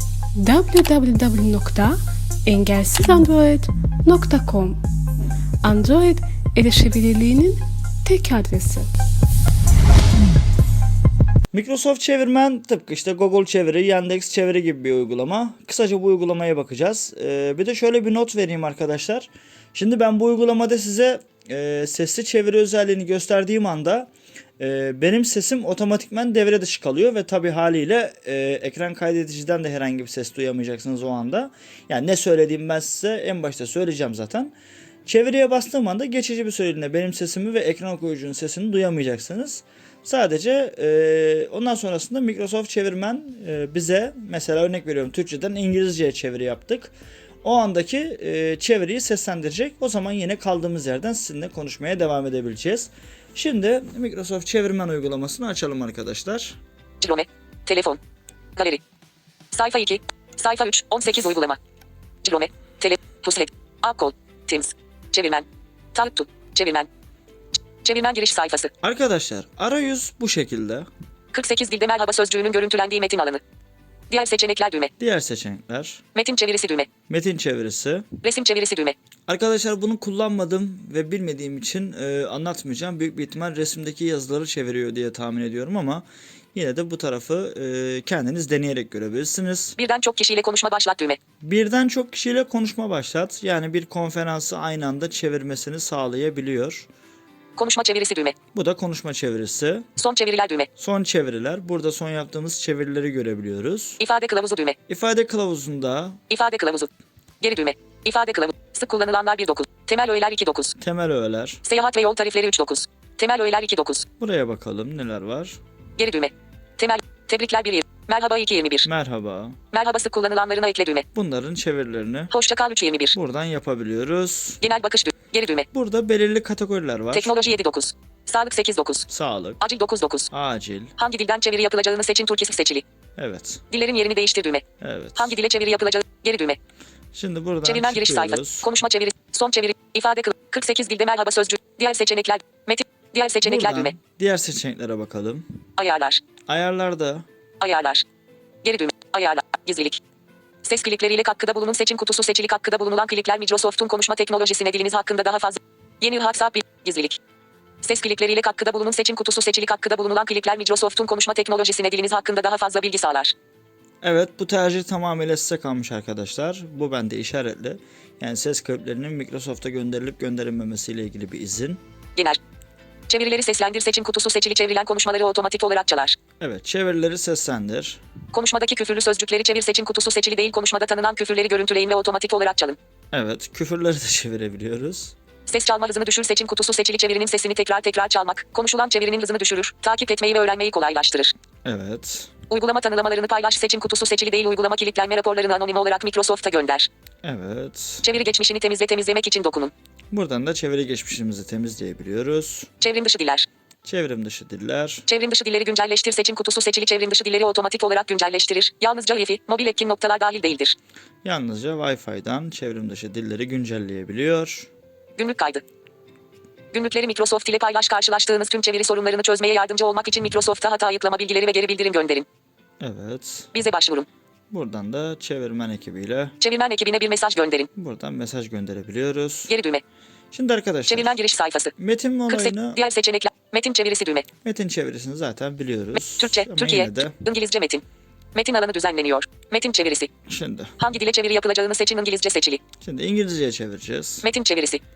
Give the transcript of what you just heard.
www.engelsizandroid.com Android erişebilirliğinin tek adresi. Microsoft çevirmen tıpkı işte Google çeviri, Yandex çeviri gibi bir uygulama. Kısaca bu uygulamaya bakacağız. Ee, bir de şöyle bir not vereyim arkadaşlar. Şimdi ben bu uygulamada size e, sesli çeviri özelliğini gösterdiğim anda e, benim sesim otomatikman devre dışı kalıyor ve tabi haliyle e, ekran kaydediciden de herhangi bir ses duyamayacaksınız o anda. Yani ne söylediğim ben size en başta söyleyeceğim zaten. Çeviriye bastığım anda geçici bir süreliğine benim sesimi ve ekran okuyucunun sesini duyamayacaksınız. Sadece e, ondan sonrasında Microsoft çevirmen e, bize mesela örnek veriyorum Türkçeden İngilizceye çeviri yaptık. O andaki e, çeviriyi seslendirecek. O zaman yine kaldığımız yerden sizinle konuşmaya devam edebileceğiz. Şimdi Microsoft çevirmen uygulamasını açalım arkadaşlar. Cilome. Telefon. Galeri. Sayfa 2. Sayfa 3. 18 uygulama. Cilome. Tele. Puslet. Akkol. Teams. Çevirmen. Taahhüttü. Çevirmen. Çevirmen giriş sayfası. Arkadaşlar arayüz bu şekilde. 48 dilde merhaba sözcüğünün görüntülendiği metin alanı. Diğer seçenekler düğme. Diğer seçenekler. Metin çevirisi düğme. Metin çevirisi. Resim çevirisi düğme. Arkadaşlar bunu kullanmadım ve bilmediğim için e, anlatmayacağım. Büyük bir ihtimal resimdeki yazıları çeviriyor diye tahmin ediyorum ama yine de bu tarafı e, kendiniz deneyerek görebilirsiniz. Birden çok kişiyle konuşma başlat düğme. Birden çok kişiyle konuşma başlat. Yani bir konferansı aynı anda çevirmesini sağlayabiliyor. Konuşma çevirisi düğme. Bu da konuşma çevirisi. Son çeviriler düğme. Son çeviriler. Burada son yaptığımız çevirileri görebiliyoruz. İfade kılavuzu düğme. İfade kılavuzunda İfade kılavuzu. Geri düğme. İfade kılavuzu. Sık kullanılanlar 1.9. Temel öğeler 2.9. temel öğeler. Seyahat ve yol tarifleri 3.9. Temel öğeler 2.9. Buraya bakalım neler var. Geri düğme. Temel. Tebrikler 1 Merhaba 2.21. Merhaba. Merhaba sık kullanılanlarına ekle düğme. Bunların çevirilerini Hoşça kal 3.21. buradan yapabiliyoruz. Genel bakış düğme. Geri düğme. Burada belirli kategoriler var. Teknoloji 7.9. Sağlık 8.9. Sağlık, Acil 9.9. acil. Hangi dilden çeviri yapılacağını seçin Türkçesi seçili. Evet. Dillerin yerini değiştir düğme. Evet. Hangi dile çeviri yapılacağı geri düğme. Şimdi buradan Çevirmen giriş sayfası. Konuşma çeviri. Son çeviri. ifade kıl. 48 dilde merhaba sözcüğü. Diğer seçenekler. Metin. Diğer seçenekler Buradan düğme. diğer seçeneklere bakalım. Ayarlar. Ayarlarda Ayarlar. Geri düğme. Ayarlar. Gizlilik. Ses klikleriyle katkıda bulunun seçim kutusu seçili katkıda bulunulan klikler Microsoft'un konuşma teknolojisine diliniz hakkında daha fazla. Yeni WhatsApp gizlilik. Ses klikleriyle katkıda bulunun seçim kutusu seçili katkıda bulunulan klikler Microsoft'un konuşma teknolojisine diliniz hakkında daha fazla bilgi sağlar. Evet bu tercih tamamıyla size kalmış arkadaşlar. Bu bende işaretli. Yani ses kayıtlarının Microsoft'a gönderilip gönderilmemesiyle ilgili bir izin. Genel. Çevirileri seslendir seçim kutusu seçili çevrilen konuşmaları otomatik olarak çalar. Evet çevirileri seslendir. Konuşmadaki küfürlü sözcükleri çevir seçim kutusu seçili değil konuşmada tanınan küfürleri görüntüleyin ve otomatik olarak çalın. Evet küfürleri de çevirebiliyoruz. Ses çalma hızını düşür seçim kutusu seçili çevirinin sesini tekrar tekrar çalmak, konuşulan çevirinin hızını düşürür, takip etmeyi ve öğrenmeyi kolaylaştırır. Evet. Uygulama tanımlamalarını paylaş seçim kutusu seçili değil uygulama kilitlenme raporlarını anonim olarak Microsoft'a gönder. Evet. Çeviri geçmişini temizle temizlemek için dokunun. Buradan da çeviri geçmişimizi temizleyebiliyoruz. Çevrim dışı diller. Çevrim dışı diller. Çevrim dışı dilleri güncelleştir seçim kutusu seçili çevrim dışı dilleri otomatik olarak güncelleştirir. Yalnızca Wi-Fi, mobil etkin noktalar dahil değildir. Yalnızca Wi-Fi'den çevrim dışı dilleri güncelleyebiliyor. Günlük kaydı. Günlükleri Microsoft ile paylaş karşılaştığınız tüm çeviri sorunlarını çözmeye yardımcı olmak için Microsoft'a hata ayıklama bilgileri ve geri bildirim gönderin. Evet. Bize başvurun. Buradan da çevirmen ekibiyle Çevirmen ekibine bir mesaj gönderin. buradan mesaj gönderebiliyoruz. Geri düğme. Şimdi arkadaşlar Çevirmen giriş sayfası. metin 48 olayını diğer seçenekler. Metin çevirisi düğme. metin çevirisini zaten biliyoruz. Türkçe, Ama Türkiye, de İngilizce metin. Metin alanı düzenleniyor. Metin çevirisi. şimdi Hangi dile çeviri yapılacağını seçin İngilizce seçili. şimdi İngilizceye çevireceğiz. Metin çevirisi.